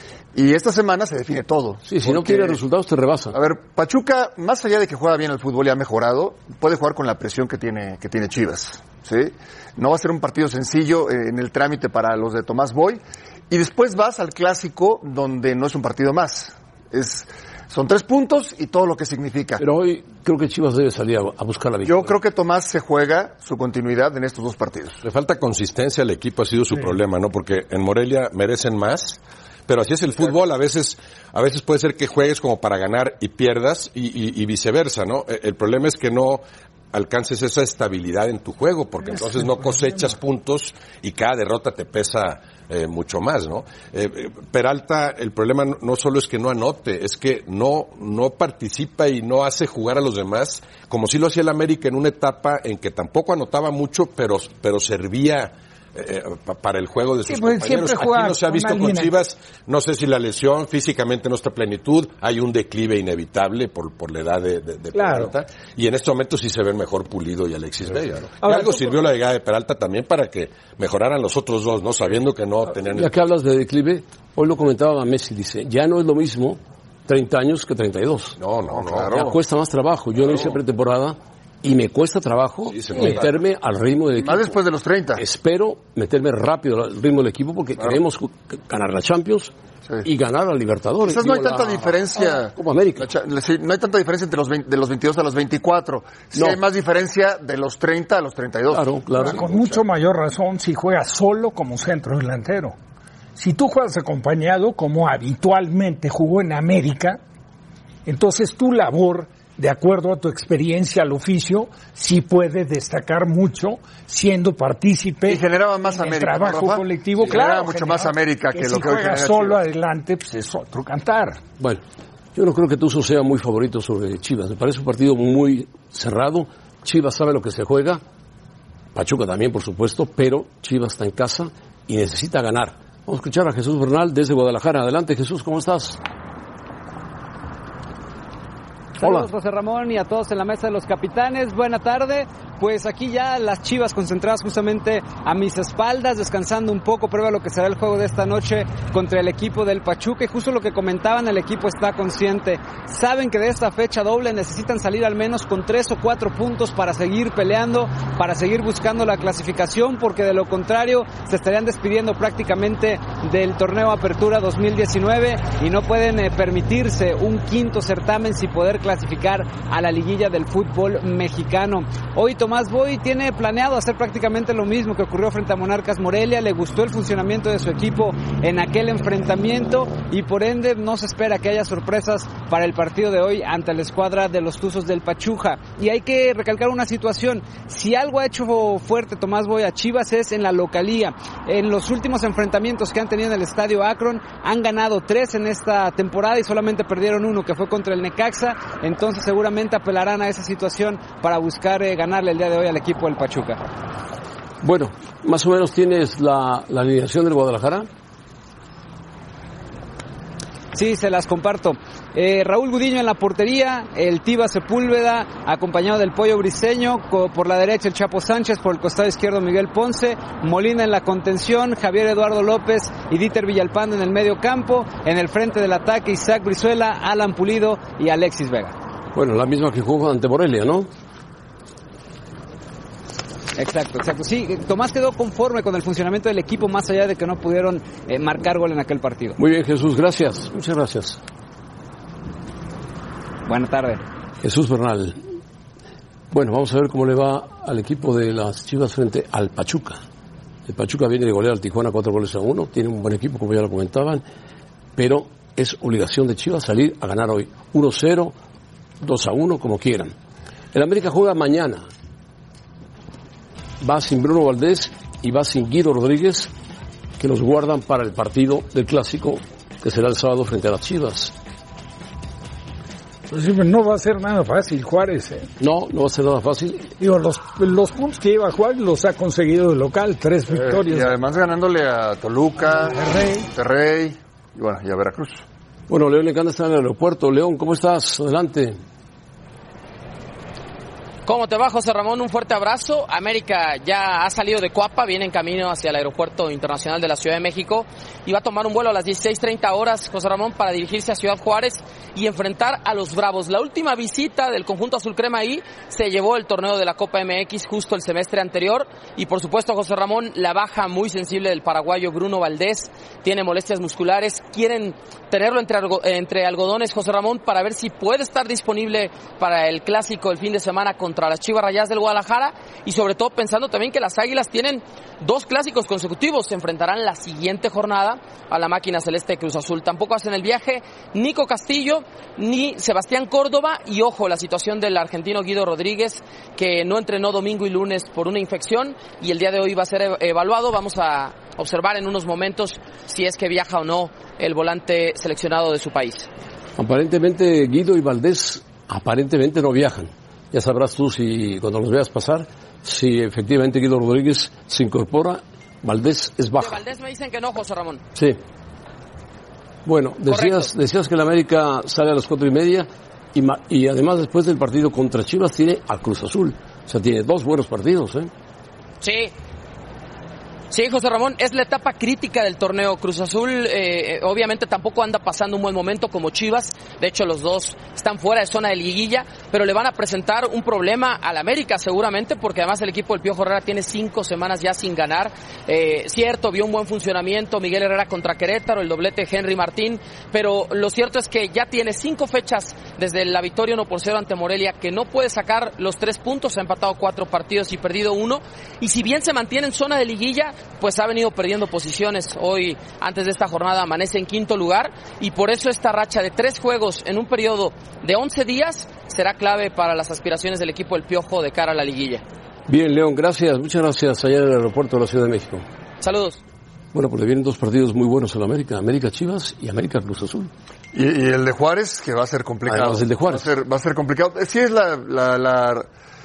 Y esta semana se define todo. Sí, si no porque- quiere resultados te rebasa. A ver, Pachuca, más allá de que juega bien al fútbol y ha mejorado, puede jugar con la presión que tiene, que tiene Chivas. ¿sí? No va a ser un partido sencillo eh, en el trámite para los de Tomás Boy. Y después vas al clásico donde no es un partido más. Es, son tres puntos y todo lo que significa. Pero hoy creo que Chivas debe salir a, a buscar la victoria. Yo creo que Tomás se juega su continuidad en estos dos partidos. Le falta consistencia al equipo, ha sido su problema, ¿no? Porque en Morelia merecen más, pero así es el fútbol, a veces, a veces puede ser que juegues como para ganar y pierdas y, y- y viceversa, ¿no? E- El problema es que no alcances esa estabilidad en tu juego, porque entonces no cosechas puntos y cada derrota te pesa eh, mucho más, ¿no? Eh, eh, Peralta, el problema no- no solo es que no anote, es que no, no participa y no hace jugar a los demás, como sí lo hacía el América en una etapa en que tampoco anotaba mucho, pero, pero servía eh, pa- para el juego de sus Sí, pues, compañeros. siempre Aquí juega no se ha con visto con alguien. Chivas, no sé si la lesión físicamente no está a plenitud, hay un declive inevitable por, por la edad de, de- de Claro. Peralta, y en este momento sí se ven mejor Pulido y Alexis Vega, ¿no? Y Ahora, algo tú- sirvió la llegada de Peralta también para que mejoraran los otros dos, ¿no? Sabiendo que no tenían... Ya que hablas de declive, hoy lo comentaba Messi, dice, ya no es lo mismo 30 años que 32. No, no, no. Ya cuesta más trabajo. Yo lo hice pretemporada y me cuesta trabajo Sí, se nota. meterme al ritmo del equipo. Más después de los 30. Espero meterme rápido al ritmo del equipo porque queremos ju- ganar la Champions Sí. y ganar a Libertadores. Quizás no hay Digo, tanta la- diferencia. Copa Ah, América. La cha- la- sí, no hay tanta diferencia entre los 20 de los 22 a los 24. Sí No. hay más diferencia de los 30 a los 32. Claro, claro. Con mucho mayor razón si juegas solo como centro delantero. Si tú juegas acompañado, como habitualmente jugó en América, entonces tu labor, de acuerdo a tu experiencia al oficio, sí puede destacar mucho siendo partícipe. Y generaba más en el América, ¿no, trabajo Rafa? colectivo, Sí, claro. generaba mucho más América que lo si que hoy juegas genera solo Chivas. adelante, pues es otro cantar. Bueno, yo no creo que Tuzo sea muy favorito sobre Chivas. Me parece un partido muy cerrado. Chivas sabe lo que se juega. Pachuca también, por supuesto, pero Chivas está en casa y necesita ganar. Vamos a escuchar a Jesús Bernal desde Guadalajara. Adelante, Jesús, ¿cómo estás? Saludos José Ramón y a todos en la mesa de los capitanes. Buena tarde. Pues aquí ya las chivas concentradas justamente a mis espaldas, descansando un poco, prueba lo que será el juego de esta noche contra el equipo del Pachuca. Y justo lo que comentaban, el equipo está consciente. Saben que de esta fecha doble necesitan salir al menos con tres o cuatro puntos para seguir peleando, para seguir buscando la clasificación, porque de lo contrario se estarían despidiendo prácticamente del torneo Apertura 2019 y no pueden eh, permitirse un quinto certamen sin poder clasificar a la liguilla del fútbol mexicano. Hoy Tomás Boy tiene planeado hacer prácticamente lo mismo que ocurrió frente a Monarcas Morelia, le gustó el funcionamiento de su equipo en aquel enfrentamiento y por ende no se espera que haya sorpresas para el partido de hoy ante la escuadra de los Tuzos del Pachuca. Y hay que recalcar una situación, si algo ha hecho fuerte Tomás Boy a Chivas es en la localía. En los últimos enfrentamientos que han tenido en el estadio Akron han ganado tres en esta temporada y solamente perdieron uno que fue contra el Necaxa. Entonces seguramente apelarán a esa situación para buscar eh, ganarle el día de hoy al equipo del Pachuca. Bueno, más o menos tienes la, la alineación del Guadalajara. Sí, se las comparto. Eh, Raúl Gudiño en la portería, el Tiba Sepúlveda, acompañado del Pollo Briseño, co- por la derecha el Chapo Sánchez, por el costado izquierdo Miguel Ponce, Molina en la contención, Javier Eduardo López y Dieter Villalpando en el medio campo, en el frente del ataque Isaac Brizuela, Alan Pulido y Alexis Vega. Bueno, la misma que jugó ante Morelia, ¿no? Exacto, exacto. Sí, eh, Tomás quedó conforme con el funcionamiento del equipo, más allá de que no pudieron eh, marcar gol en aquel partido. Muy bien, Jesús, gracias. Muchas gracias. Buena tarde. Jesús Bernal. Bueno, vamos a ver cómo le va al equipo de las Chivas frente al Pachuca. El Pachuca viene de golear al Tijuana cuatro goles a uno, tiene un buen equipo, como ya lo comentaban, pero es obligación de Chivas salir a ganar hoy. 1-0, 2-1, como quieran. El América juega mañana. Va sin Bruno Valdés y va sin Guido Rodríguez, que los guardan para el partido del clásico, que será el sábado frente a las Chivas. Pues sí, pues, no va a ser nada fácil Juárez. ¿eh? No, no va a ser nada fácil. Digo, los, los puntos que lleva Juárez los ha conseguido de local, tres Eh, victorias. y además ganándole a Ah. Toluca, Monterrey. Monterrey y bueno, y a Veracruz. Bueno, León le encanta estar en el aeropuerto. León, ¿cómo estás? Adelante. ¿Cómo te va, José Ramón? Un fuerte abrazo. América ya ha salido de Coapa, viene en camino hacia el Aeropuerto Internacional de la Ciudad de México y va a tomar un vuelo a las 16.30 horas, José Ramón, para dirigirse a Ciudad Juárez y enfrentar a los Bravos. La última visita del conjunto azul crema ahí se llevó el torneo de la Copa MX justo el semestre anterior y, por supuesto, José Ramón, la baja muy sensible del paraguayo Bruno Valdés, tiene molestias musculares, quieren tenerlo entre, algo- entre algodones, José Ramón, para ver si puede estar disponible para el clásico el fin de semana contra contra las Chivas Rayadas del Guadalajara y sobre todo pensando también que las Águilas tienen dos clásicos consecutivos, se enfrentarán la siguiente jornada a la máquina celeste de Cruz Azul. Tampoco hacen el viaje Nico Castillo ni Sebastián Córdoba y ojo la situación del argentino Guido Rodríguez que no entrenó domingo y lunes por una infección y el día de hoy va a ser e-, evaluado. Vamos a observar en unos momentos si es que viaja o no el volante seleccionado de su país. Aparentemente Guido y Valdés aparentemente no viajan. Ya sabrás tú si cuando los veas pasar, si efectivamente Guido Rodríguez se incorpora, Valdés es De baja. Valdés me dicen que no, José Ramón. Sí. Bueno, decías, decías que el América sale a las cuatro y media y, ma- y además después del partido contra Chivas tiene al Cruz Azul. O sea, tiene dos buenos partidos, ¿eh? Sí. Sí, José Ramón, es la etapa crítica del torneo. Cruz Azul eh, obviamente tampoco anda pasando un buen momento como Chivas. De hecho, los dos están fuera de zona de liguilla, pero le van a presentar un problema al América seguramente, porque además el equipo del Piojo Herrera tiene cinco semanas ya sin ganar. Eh, cierto, vio un buen funcionamiento Miguel Herrera contra Querétaro, el doblete de Henry Martín, pero lo cierto es que ya tiene cinco fechas desde la victoria 1 por 0 ante Morelia, que no puede sacar los tres puntos, ha empatado cuatro partidos y perdido uno. Y si bien se mantiene en zona de liguilla, pues ha venido perdiendo posiciones. Hoy, antes de esta jornada, amanece en quinto lugar y por eso esta racha de tres juegos en un periodo de 11 días será clave para las aspiraciones del equipo del Piojo de cara a la liguilla. Bien, León, gracias. Muchas gracias allá en el aeropuerto de la Ciudad de México. Saludos. Bueno, pues le vienen dos partidos muy buenos al América. América Chivas y América Cruz Azul. Y, y el de Juárez, que va a ser complicado. Además, el de Juárez. Va a ser, va a ser complicado. Eh, Sí es la, la, la,